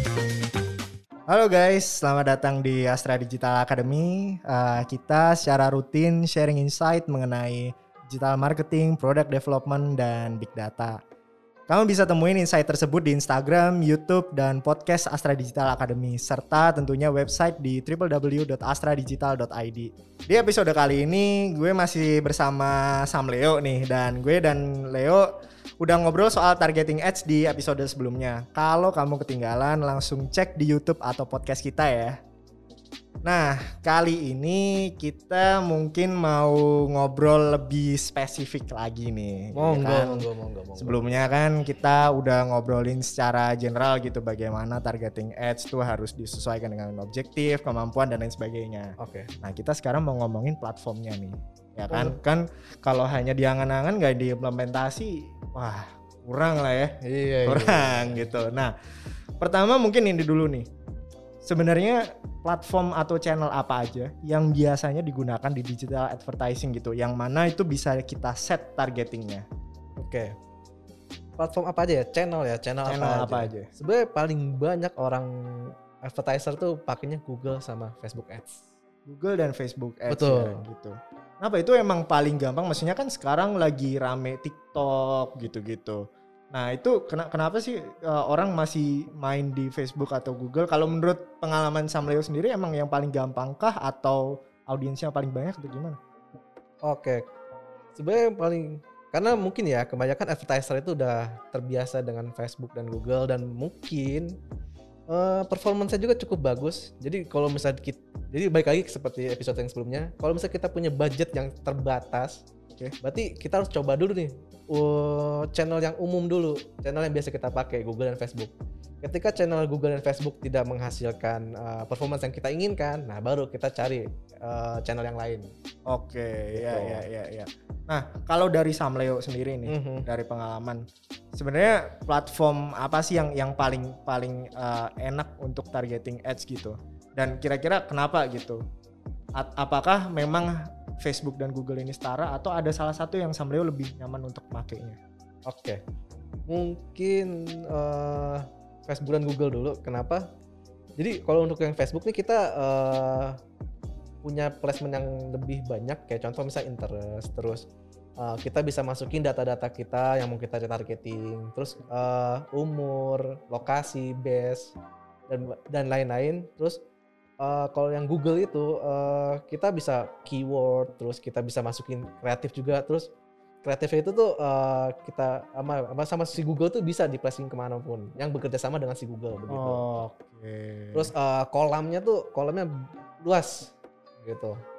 Halo guys, selamat datang di Astra Digital Academy. Uh, kita secara rutin sharing insight mengenai digital marketing, product development, dan big data. Kamu bisa temuin insight tersebut di Instagram, YouTube, dan podcast Astra Digital Academy, serta tentunya website di www.astradigital.id. Di episode kali ini, gue masih bersama Sam Leo nih, dan gue dan Leo udah ngobrol soal targeting ads di episode sebelumnya. Kalau kamu ketinggalan, langsung cek di YouTube atau podcast kita ya. Nah, kali ini kita mungkin mau ngobrol lebih spesifik lagi nih. Monggo, ya kan? monggo, monggo, monggo. Sebelumnya kan kita udah ngobrolin secara general gitu bagaimana targeting ads tuh harus disesuaikan dengan objektif, kemampuan dan lain sebagainya. Oke. Nah, kita sekarang mau ngomongin platformnya nih. Ya kan? Oh. Kan kalau hanya diangan-angan nggak diimplementasi, wah, kurang lah ya Iya, iya. kurang gitu. Nah, pertama mungkin ini dulu nih. Sebenarnya platform atau channel apa aja yang biasanya digunakan di digital advertising gitu, yang mana itu bisa kita set targetingnya. Oke. Platform apa aja ya? Channel ya, channel, Channel apa, apa aja. aja? Sebenarnya paling banyak orang advertiser tuh pakainya Google sama Facebook Ads. Google dan Facebook Ads Betul. ya, gitu. Kenapa itu emang paling gampang? Maksudnya kan sekarang lagi rame TikTok gitu-gitu. Nah itu kena- kenapa sih uh, orang masih main di Facebook atau Google? Kalau menurut pengalaman Sam Leo sendiri emang yang paling gampangkah atau audiensnya paling banyak atau gimana? Oke. Sebenarnya yang paling karena mungkin ya kebanyakan advertiser itu udah terbiasa dengan Facebook dan Google dan mungkin eh performance juga cukup bagus. Jadi kalau misalnya kita, jadi baik lagi seperti episode yang sebelumnya, kalau misalnya kita punya budget yang terbatas, Oke. berarti kita harus coba dulu nih uh, channel yang umum dulu, channel yang biasa kita pakai Google dan Facebook. Ketika channel Google dan Facebook tidak menghasilkan uh, performance yang kita inginkan, nah baru kita cari uh, channel yang lain. Oke, ya Gitu. ya ya ya. Nah, kalau dari Sam Leo sendiri nih, Mhm. dari pengalaman, sebenarnya platform apa sih yang yang paling paling uh, enak untuk targeting ads gitu? Dan kira-kira kenapa gitu? A- apakah memang Facebook dan Google ini setara atau ada salah satu yang Sam Leo lebih nyaman untuk makainya? Oke, mungkin eh, Facebook dan Google dulu. Kenapa? Jadi kalau untuk yang Facebook nih kita eh, punya placement yang lebih banyak. Kayak contoh misalnya interest, terus eh, kita bisa masukin data-data kita yang mau kita targeting, terus eh, umur, lokasi, base, dan dan lain-lain. Terus eh, kalau yang Google itu eh, kita bisa keyword, terus kita bisa masukin kreatif juga, terus kreatifnya itu tuh eh, kita sama, sama sama si Google tuh bisa di placing ke mana pun yang bekerja sama dengan si Google begitu. Oke. Terus eh, kolamnya tuh kolamnya luas gitu.